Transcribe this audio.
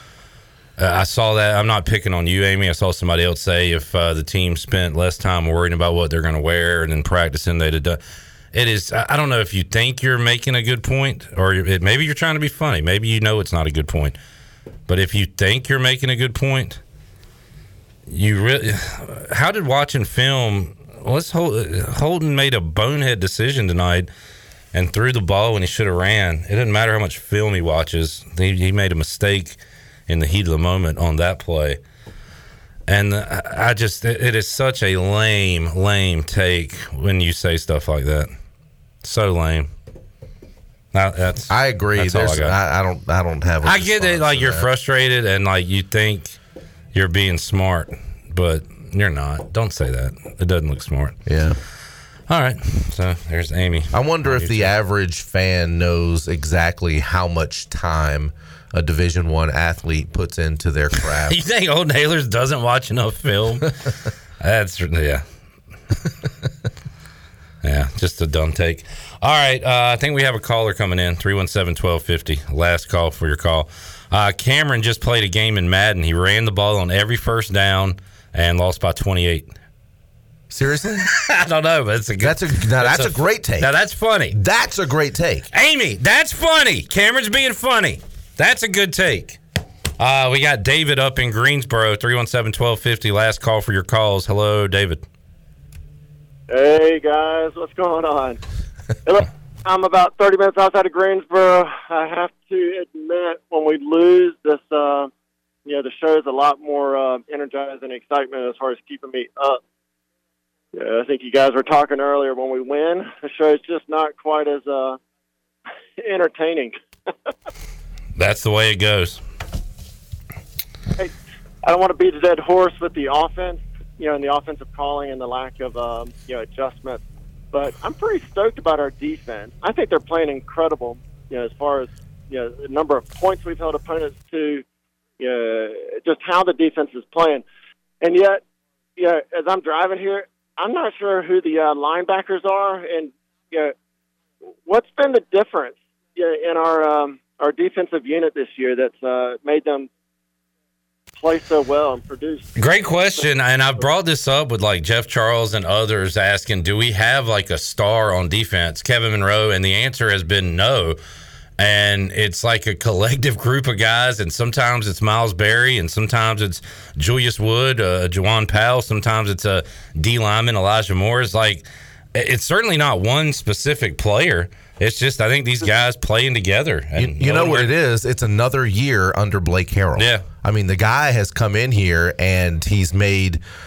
Uh, I saw that. I'm not picking on you, Amy. I saw somebody else say if uh, the team spent less time worrying about what they're going to wear and then practicing, they'd have done. It is. I don't know if you think you're making a good point, or it, maybe you're trying to be funny. Maybe you know it's not a good point. But if you think you're making a good point, you really. How did watching film? Let's hold. Holton made a bonehead decision tonight and threw the ball when he should have ran. It doesn't matter how much film he watches. He, he made a mistake in the heat of the moment on that play. And I just, it is such a lame, lame take when you say stuff like that. So lame. I, that's, I agree. That's I. I, I don't. I don't have. a I get it. Like you're that. frustrated and like you think you're being smart, but you're not. Don't say that. It doesn't look smart. Yeah. All right. So there's Amy. I wonder if the average fan knows exactly how much time a Division One athlete puts into their craft. you think Holton Ahlers doesn't watch enough film? That's yeah. yeah, just a dumb take. All right, uh, I think we have a caller coming in 317-1250. Last call for your call. Uh, Cameron just played a game in Madden. He ran the ball on every first down and lost by 28. Seriously? I don't know, but it's a good, That's a now that's a, great take. Now that's funny. That's a great take. Amy, that's funny. Cameron's being funny. That's a good take. Uh, we got David up in Greensboro, 317-1250. Last call for your calls. Hello, David. Hey guys, what's going on? I'm about 30 minutes outside of Greensboro. I have to admit, when we lose this, uh, you know, the show is a lot more uh, energizing and excitement as far as keeping me up. Yeah, I think you guys were talking earlier. When we win, the show is just not quite as uh, entertaining. That's the way it goes. Hey, I don't want to beat a dead horse with the offense, you know, and the offensive calling and the lack of, um, you know, adjustments. But I'm pretty stoked about our defense. I think they're playing incredible, you know, as far as, you know, the number of points we've held opponents to, you know, just how the defense is playing. And yet, you know, as I'm driving here, I'm not sure who the uh, linebackers are, and you know, what's been the difference you know, in our um, our defensive unit this year that's uh, made them play so well and produce. Great question. And I've brought this up with like Jeff Charles and others asking, do we have like a star on defense, Kevin Monroe? And the answer has been no. And it's like a collective group of guys, and sometimes it's Miles Berry, and sometimes it's Julius Wood, uh, Jawan Powell, sometimes it's a D lineman, Elijah Moore. It's like it's certainly not one specific player. It's just I think these guys playing together. You, you know what it is? It's another year under Blake Harrell. Yeah. I mean, the guy has come in here and he's made